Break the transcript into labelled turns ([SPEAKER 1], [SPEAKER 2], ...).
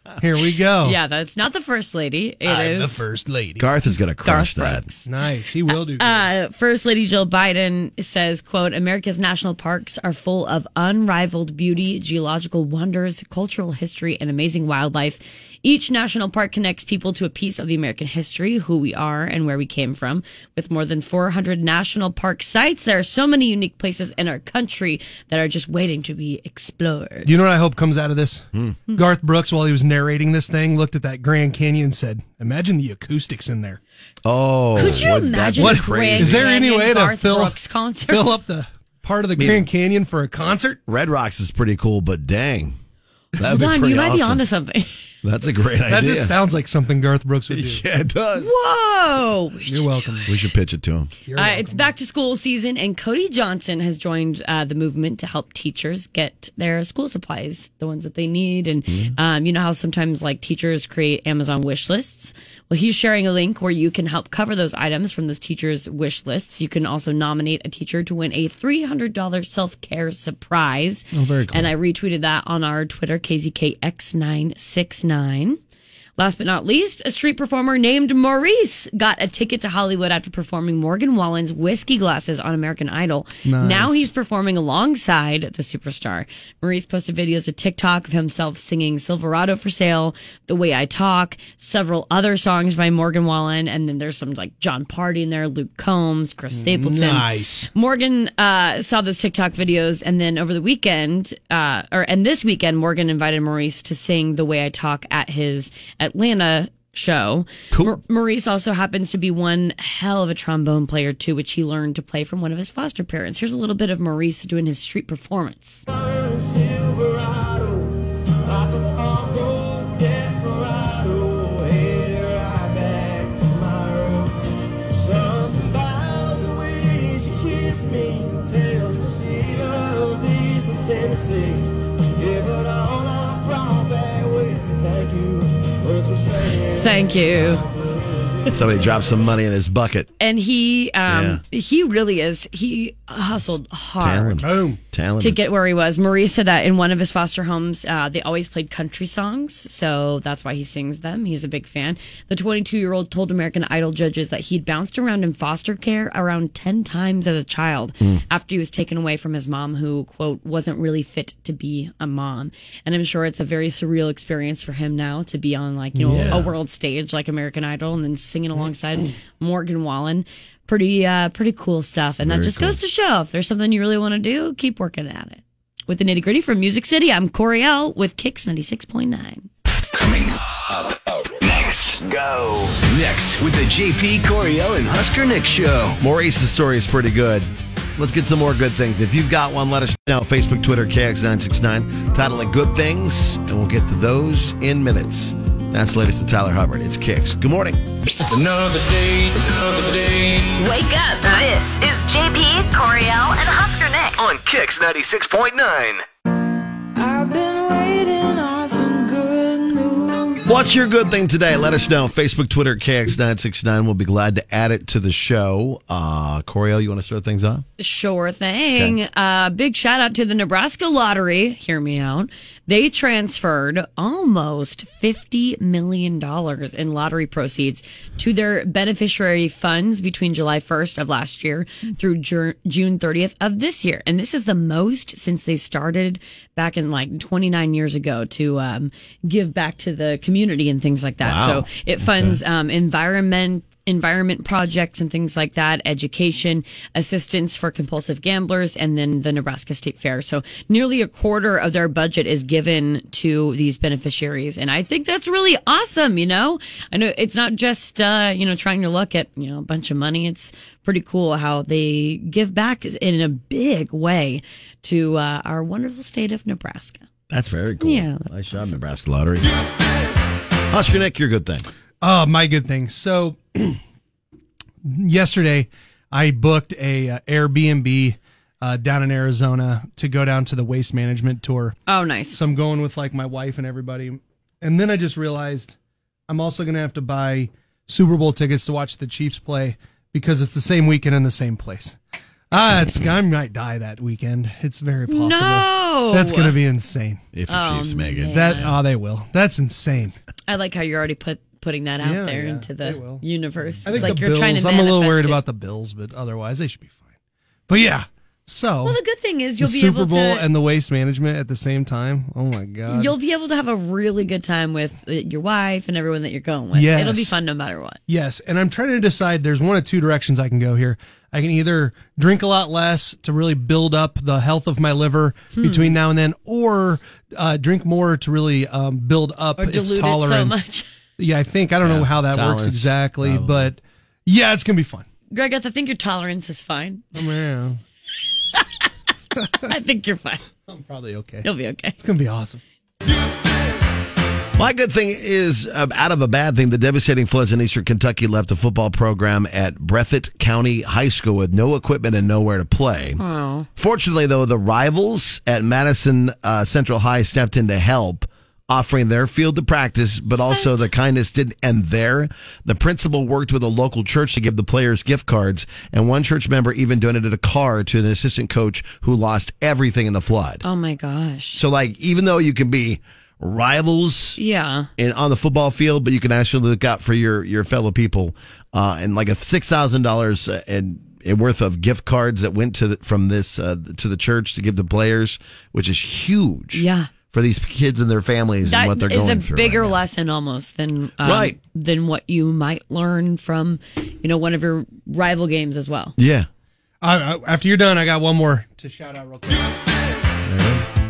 [SPEAKER 1] Here we
[SPEAKER 2] Oh.
[SPEAKER 1] go.
[SPEAKER 3] Yeah, that's not the first lady. It is
[SPEAKER 1] first lady.
[SPEAKER 2] Garth is going to crush
[SPEAKER 3] Garth
[SPEAKER 2] that.
[SPEAKER 3] Brooks.
[SPEAKER 1] Nice. He will do. good.
[SPEAKER 3] Uh, first Lady Jill Biden says, "quote America's national parks are full of unrivaled beauty, geological wonders, cultural history, and amazing wildlife. Each national park connects people to a piece of the American history, who we are, and where we came from. With more than 400 national park sites, there are so many unique places in our country that are just waiting to be explored."
[SPEAKER 1] Do you know what I hope comes out of this?
[SPEAKER 2] Hmm.
[SPEAKER 1] Garth Brooks, while he was narrating this thing, looked at that Grand Canyon and said, Imagine the acoustics in there.
[SPEAKER 2] Oh,
[SPEAKER 3] Could you
[SPEAKER 2] would that
[SPEAKER 3] imagine
[SPEAKER 2] be
[SPEAKER 3] a
[SPEAKER 1] What
[SPEAKER 3] Grand
[SPEAKER 2] crazy?
[SPEAKER 1] is there any
[SPEAKER 3] Canyon
[SPEAKER 1] way to
[SPEAKER 3] Garth
[SPEAKER 1] fill,
[SPEAKER 3] Brooks concert?
[SPEAKER 1] fill up the part of the Grand Canyon for a concert?
[SPEAKER 2] Red Rocks is pretty cool, but dang, that'd be
[SPEAKER 3] Don,
[SPEAKER 2] pretty
[SPEAKER 3] you might
[SPEAKER 2] awesome.
[SPEAKER 3] be onto something.
[SPEAKER 2] That's a great
[SPEAKER 1] That
[SPEAKER 2] idea.
[SPEAKER 1] just sounds like something Garth Brooks would do.
[SPEAKER 2] yeah, it does.
[SPEAKER 3] Whoa!
[SPEAKER 1] You're welcome.
[SPEAKER 2] We should pitch it to him.
[SPEAKER 3] Uh, it's back to school season, and Cody Johnson has joined uh, the movement to help teachers get their school supplies, the ones that they need. And um, you know how sometimes like teachers create Amazon wish lists. Well, he's sharing a link where you can help cover those items from those teachers' wish lists. You can also nominate a teacher to win a three hundred dollar self care surprise. Oh, very cool! And I retweeted that on our Twitter KZKX969. Last but not least, a street performer named Maurice got a ticket to Hollywood after performing Morgan Wallen's Whiskey Glasses on American Idol. Now he's performing alongside the superstar. Maurice posted videos of TikTok of himself singing Silverado for Sale, The Way I Talk, several other songs by Morgan Wallen, and then there's some like John Party in there, Luke Combs, Chris Stapleton.
[SPEAKER 1] Nice.
[SPEAKER 3] Morgan uh, saw those TikTok videos, and then over the weekend, uh, or and this weekend, Morgan invited Maurice to sing "The Way I Talk" at his Atlanta show. Cool. Maurice also happens to be one hell of a trombone player too, which he learned to play from one of his foster parents. Here's a little bit of Maurice doing his street performance. Thank you.
[SPEAKER 2] Somebody dropped some money in his bucket.
[SPEAKER 3] and he um, he really is. He hustled hard
[SPEAKER 2] Talent.
[SPEAKER 1] Boom.
[SPEAKER 2] Talent.
[SPEAKER 3] to get where he was. Marie said that in one of his foster homes, uh, they always played country songs, so that's why he sings them. He's a big fan. The 22 year old told American Idol judges that he'd bounced around in foster care around 10 times as a child after he was taken away from his mom, who, quote, wasn't really fit to be a mom. And I'm sure it's a very surreal experience for him now to be on, like, you know, a world stage like American Idol and then singing alongside Morgan Wallen. Pretty, uh, pretty cool stuff. And that just goes to show if there's something you really want to do, keep working at it. With the nitty gritty from Music City, I'm Corey L with Kicks 96.9.
[SPEAKER 4] Go. Next with the JP Coriel and Husker Nick show.
[SPEAKER 2] Maurice's story is pretty good. Let's get some more good things. If you've got one, let us know. Facebook, Twitter, KX969. Title it Good Things, and we'll get to those in minutes. That's the latest from Tyler Hubbard. It's Kicks. Good morning.
[SPEAKER 5] It's another day, another day.
[SPEAKER 6] Wake up. This is JP, Coriel, and Husker Nick.
[SPEAKER 4] On Kicks 96.9.
[SPEAKER 5] I've been waiting on some good news.
[SPEAKER 2] What's your good thing today? Let us know. Facebook, Twitter, KX969. We'll be glad to add it to the show. Uh, Coriel, you want to start things off?
[SPEAKER 3] Sure thing. Uh, big shout out to the Nebraska Lottery. Hear me out. They transferred almost $50 million in lottery proceeds to their beneficiary funds between July 1st of last year through Ju- June 30th of this year. And this is the most since they started back in like 29 years ago to um, give back to the community and things like that.
[SPEAKER 2] Wow.
[SPEAKER 3] So it funds um, environment environment projects and things like that, education, assistance for compulsive gamblers, and then the Nebraska State Fair. So nearly a quarter of their budget is given to these beneficiaries. And I think that's really awesome, you know? I know it's not just uh, you know, trying to look at, you know, a bunch of money. It's pretty cool how they give back in a big way to uh, our wonderful state of Nebraska.
[SPEAKER 2] That's very cool.
[SPEAKER 3] Yeah,
[SPEAKER 2] Nice job, Nebraska Lottery. Husker Nick, your good thing.
[SPEAKER 1] Oh, my good thing. So yesterday, I booked a uh, Airbnb uh, down in Arizona to go down to the waste management tour.
[SPEAKER 3] Oh nice.
[SPEAKER 1] So I'm going with like my wife and everybody. And then I just realized I'm also going to have to buy Super Bowl tickets to watch the Chiefs play because it's the same weekend in the same place. Ah, it's I might die that weekend. It's very possible.
[SPEAKER 3] No.
[SPEAKER 1] That's going to be insane.
[SPEAKER 2] If the Chiefs make it.
[SPEAKER 1] That oh, they will. That's insane.
[SPEAKER 3] I like how you're already put putting that out
[SPEAKER 1] Yeah,
[SPEAKER 3] there
[SPEAKER 1] yeah,
[SPEAKER 3] into
[SPEAKER 1] they will.
[SPEAKER 3] the universe.
[SPEAKER 1] I
[SPEAKER 3] it's
[SPEAKER 1] think
[SPEAKER 3] like
[SPEAKER 1] the
[SPEAKER 3] you're
[SPEAKER 1] Bills.
[SPEAKER 3] trying to.
[SPEAKER 1] I'm a little
[SPEAKER 3] manifest
[SPEAKER 1] worried
[SPEAKER 3] it.
[SPEAKER 1] about the Bills, but otherwise they should be fine. But yeah, so
[SPEAKER 3] Well, the good thing is
[SPEAKER 1] the
[SPEAKER 3] you'll be
[SPEAKER 1] Super
[SPEAKER 3] able
[SPEAKER 1] Bowl
[SPEAKER 3] to.
[SPEAKER 1] and the waste management at the same time. Oh my god!
[SPEAKER 3] You'll be able to have a really good time with uh, your wife and everyone that you're going with.
[SPEAKER 1] Yes.
[SPEAKER 3] It'll be fun no matter what.
[SPEAKER 1] Yes, and I'm trying to decide. There's one of two directions I can go here. I can either drink a lot less to really build up the health of my liver
[SPEAKER 3] Hmm.
[SPEAKER 1] between now and then, or uh, drink more to really um, build up
[SPEAKER 3] Or
[SPEAKER 1] its
[SPEAKER 3] dilute it
[SPEAKER 1] tolerance.
[SPEAKER 3] so much.
[SPEAKER 1] Yeah, I think I don't know how that
[SPEAKER 2] tolerance,
[SPEAKER 1] works exactly,
[SPEAKER 2] probably.
[SPEAKER 1] but yeah, it's gonna be fun.
[SPEAKER 3] Greg, I think your tolerance is fine.
[SPEAKER 1] I mean,
[SPEAKER 3] I think you're fine.
[SPEAKER 1] I'm probably okay.
[SPEAKER 3] You'll be okay.
[SPEAKER 1] It's gonna be awesome.
[SPEAKER 2] My good thing is, uh, out of a bad thing, the devastating floods in eastern Kentucky left a football program at Breathitt County High School with no equipment and nowhere to play. Fortunately, though, the rivals at Madison uh, Central High stepped in to help, offering their field to practice, but also the kindness didn't end there. The principal worked with a local church to give the players gift cards, and one church member even donated a car to an assistant coach who lost everything in the flood.
[SPEAKER 3] Oh my gosh.
[SPEAKER 2] So, like, even though you can be rivals
[SPEAKER 3] Yeah.
[SPEAKER 2] in on the football field, but you can actually look out for your your fellow people. Uh, and like a six thousand dollars uh, and and worth of gift cards that went to the, from this uh, to the church to give to players, which is huge.
[SPEAKER 3] Yeah.
[SPEAKER 2] for these kids and their families and what
[SPEAKER 3] That
[SPEAKER 2] they're
[SPEAKER 3] is a
[SPEAKER 2] going through.
[SPEAKER 3] bigger
[SPEAKER 2] right now.
[SPEAKER 3] lesson almost than um,
[SPEAKER 2] Right.
[SPEAKER 3] than what you might learn from, you know, one of your rival games as well.
[SPEAKER 2] Yeah.
[SPEAKER 1] I, I, after you're done, I got one more to shout out real quick.